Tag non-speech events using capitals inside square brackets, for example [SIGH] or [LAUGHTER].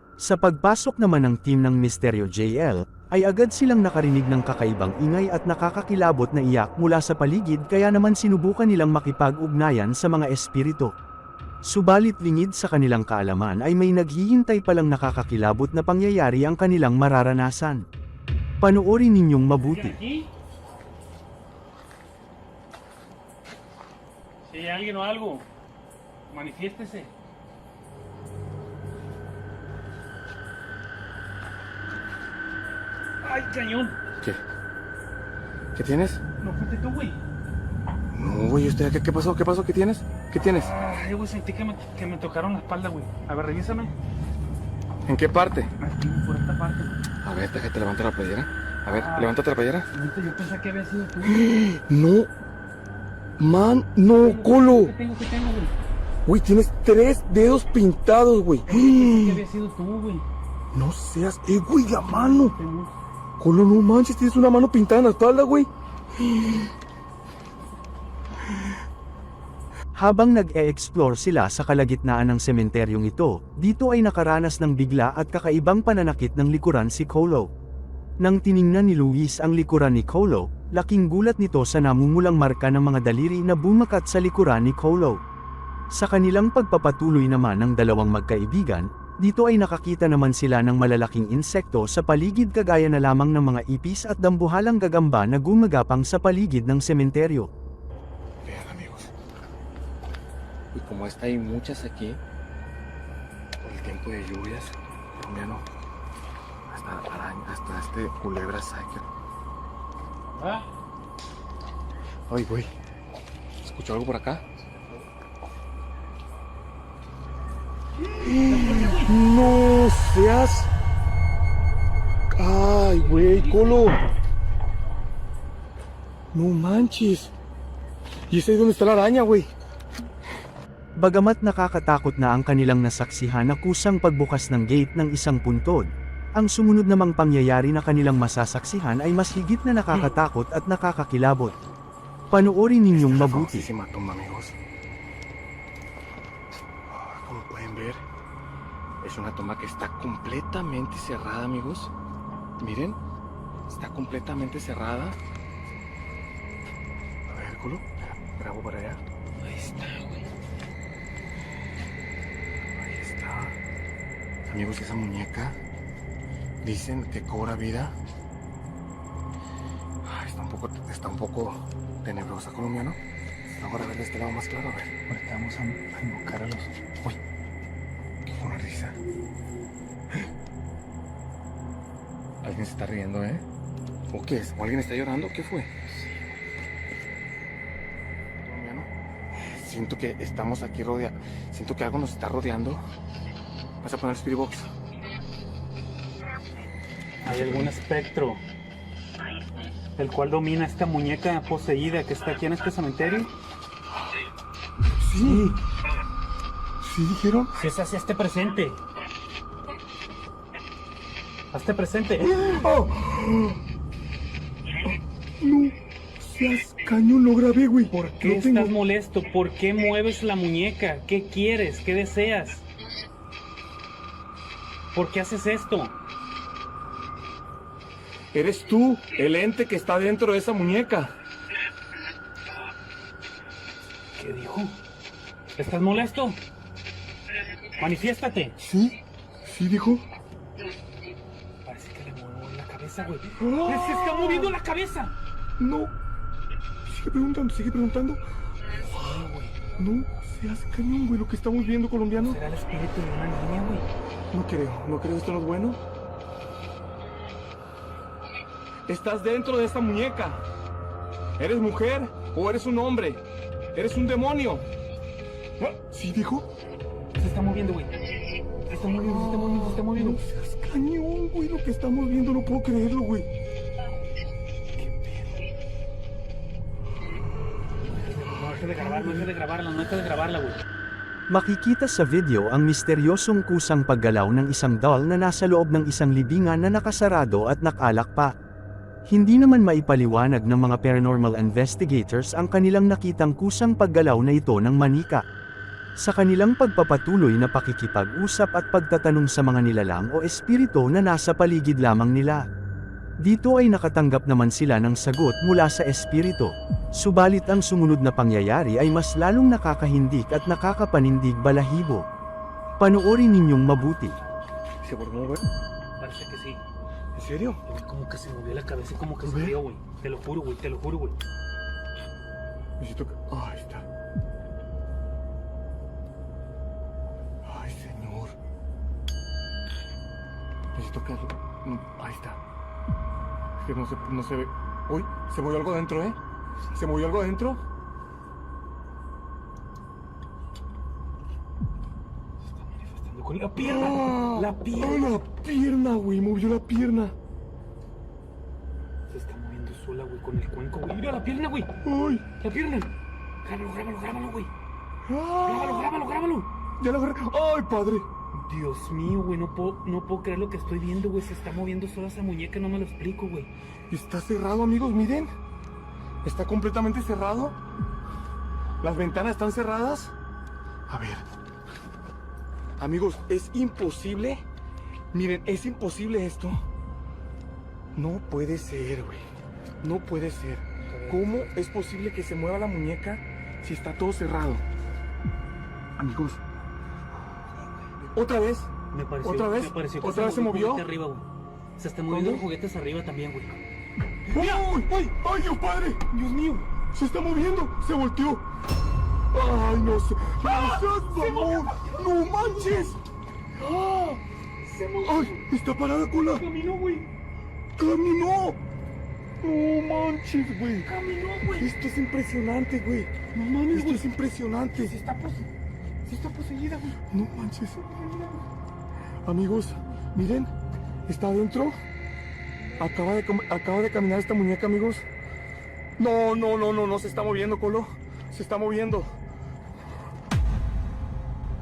Sa pagpasok naman ng team ng Misteryo JL, ay agad silang nakarinig ng kakaibang ingay at nakakakilabot na iyak mula sa paligid kaya naman sinubukan nilang makipag-ugnayan sa mga espiritu. Subalit lingid sa kanilang kaalaman ay may naghihintay palang nakakakilabot na pangyayari ang kanilang mararanasan. Panoorin ninyong mabuti. Si alguien o algo, manifiéstese. ¡Ay, cañón! ¿Qué? ¿Qué tienes? No fuiste tú, güey. No, güey, usted, ¿qué, qué pasó? ¿Qué pasó? ¿Qué tienes? ¿Qué tienes? Ay, güey, sentí que me, que me tocaron la espalda, güey. A ver, revísame. ¿En qué parte? Aquí, por esta parte. A ver, déjate levantar la playera. A ver, Ah. levántate la playera. Yo pensé que había sido tú. [GASPS] No. Man, no, Colo. ¿Qué tengo, qué tengo, güey? Güey, tienes tres dedos pintados, güey. Pensé que [GASPS] había sido tú, güey. No seas, eh, güey, la mano. Colo, no manches, tienes una mano pintada en la espalda, güey. Habang nag-e-explore sila sa kalagitnaan ng sementeryong ito, dito ay nakaranas ng bigla at kakaibang pananakit ng likuran si Colo. Nang tiningnan ni Luis ang likuran ni Colo, laking gulat nito sa namumulang marka ng mga daliri na bumakat sa likuran ni Colo. Sa kanilang pagpapatuloy naman ng dalawang magkaibigan, dito ay nakakita naman sila ng malalaking insekto sa paligid kagaya na lamang ng mga ipis at dambuhalang gagamba na gumagapang sa paligid ng sementeryo. Y como esta hay muchas aquí, por el tiempo de lluvias, colombiano, hasta araña, hasta este culebra saque. ¿Ah? Ay, güey. ¿Escuchó algo por acá? No seas. Ay, güey, Colo. No manches. ¿Y ese es donde está la araña, güey? Bagamat nakakatakot na ang kanilang nasaksihan na kusang pagbukas ng gate ng isang puntod, ang sumunod namang pangyayari na kanilang masasaksihan ay mas higit na nakakatakot at nakakakilabot. Panoorin ninyong mabuti. Ah, Como pueden ver, es una tumba que está completamente cerrada, amigos. Miren, está completamente cerrada. A ver, culo, grabo para allá. Ahí está, güey. Amigos, esa muñeca dicen que cobra vida. Ay, está un poco, está un poco tenebrosa, colombiano. Vamos a ver de este lado más claro, a ver. Ahorita vamos a, a invocar a los. Uy, qué fue una risa. Alguien se está riendo, ¿eh? ¿O qué es? ¿O alguien está llorando? ¿Qué fue? Colombiano. Siento que estamos aquí rodeados. Siento que algo nos está rodeando. Vas a poner el Spirit Box. Hay algún espectro el cual domina esta muñeca poseída que está aquí en este cementerio. Sí. ¿Sí dijeron? Si es así, hazte presente. Hazte presente. ¡Oh! No seas cañón, lo grabé, güey. ¿Por qué Lo estás tengo. molesto? ¿Por qué mueves la muñeca? ¿Qué quieres? ¿Qué deseas? ¿Por qué haces esto? Eres tú, el ente que está dentro de esa muñeca. ¿Qué dijo? ¿Estás molesto? Manifiéstate. ¿Sí? ¿Sí dijo? Parece que le muevo la cabeza, güey. ¡Ah! ¡Se está moviendo la cabeza! No. Sigue preguntando, sigue preguntando. No seas cañón, güey, lo que estamos viendo, colombiano. ¿Será el espíritu de una niña, güey? No creo, no creo, esto no es bueno. Estás dentro de esta muñeca. ¿Eres mujer o eres un hombre? ¿Eres un demonio? Ah, ¿Sí dijo? Se está moviendo, güey. Se está moviendo, se está moviendo, se está moviendo. No seas cañón, güey, lo que estamos viendo, no puedo creerlo, güey. No dejes de grabarla, no dejes de grabarla, no dejes de grabarla, güey. Makikita sa video ang misteryosong kusang paggalaw ng isang doll na nasa loob ng isang libingan na nakasarado at nakalak pa. Hindi naman maipaliwanag ng mga paranormal investigators ang kanilang nakitang kusang paggalaw na ito ng manika. Sa kanilang pagpapatuloy na pakikipag-usap at pagtatanong sa mga nilalang o espiritu na nasa paligid lamang nila. Dito ay nakatanggap naman sila ng sagot mula sa espiritu. Subalit ang sumunod na pangyayari ay mas lalong nakakahindik at nakakapanindig balahibo. Panoorin ninyong mabuti. ¿Se a mover? Parece que sí. ¿En serio? Güey, Como que se movió la cabeza y como que se rió, güey. Te lo juro, güey, te lo juro, güey. Necesito que... Ah, ahí está. Ay, señor. Necesito que... Mm, Ahí está. Que no se, no se ve... Uy, se movió algo adentro, ¿eh? ¿Se movió algo adentro? Manifestando con la pierna. ¡Ah! La pierna. ¡Ah, la pierna, güey! Movió la pierna. Se está moviendo sola, güey, con el cuenco, güey. Mira la pierna, güey. ¡Ay! La pierna. Grábalo, grábalo, grábalo, güey. Grábalo, ¡Ah! grábalo, grábalo. Ya lo agarré. ¡Ay, padre! Dios mío, güey, no puedo, no puedo creer lo que estoy viendo, güey. Se está moviendo sola esa muñeca, no me lo explico, güey. Está cerrado, amigos, miren. Está completamente cerrado. Las ventanas están cerradas. A ver. Amigos, es imposible. Miren, es imposible esto. No puede ser, güey. No puede ser. ¿Cómo es posible que se mueva la muñeca si está todo cerrado? Amigos. ¿Otra vez? Me pareció, ¿Otra vez? Me pareció que ¿Otra vez se movió? arriba, güey. Se están moviendo los juguetes arriba también, güey. ¡Ay, ay, ay, Dios padre! Dios mío, se está moviendo, se volteó. Ay, no sé. ¡No seas mamón! ¡No manches! ¡Ah! ¡Ay! Está parada con la. Caminó, güey. ¡Caminó! ¡No manches, güey! Caminó, güey. Esto es impresionante, güey. No mames, Esto güey. es impresionante. Sí está, está poseída. No manches. Amigos, miren, está adentro. Acaba de, acaba de caminar esta muñeca, amigos. No, no, no, no, no se está moviendo, Colo. Se está moviendo.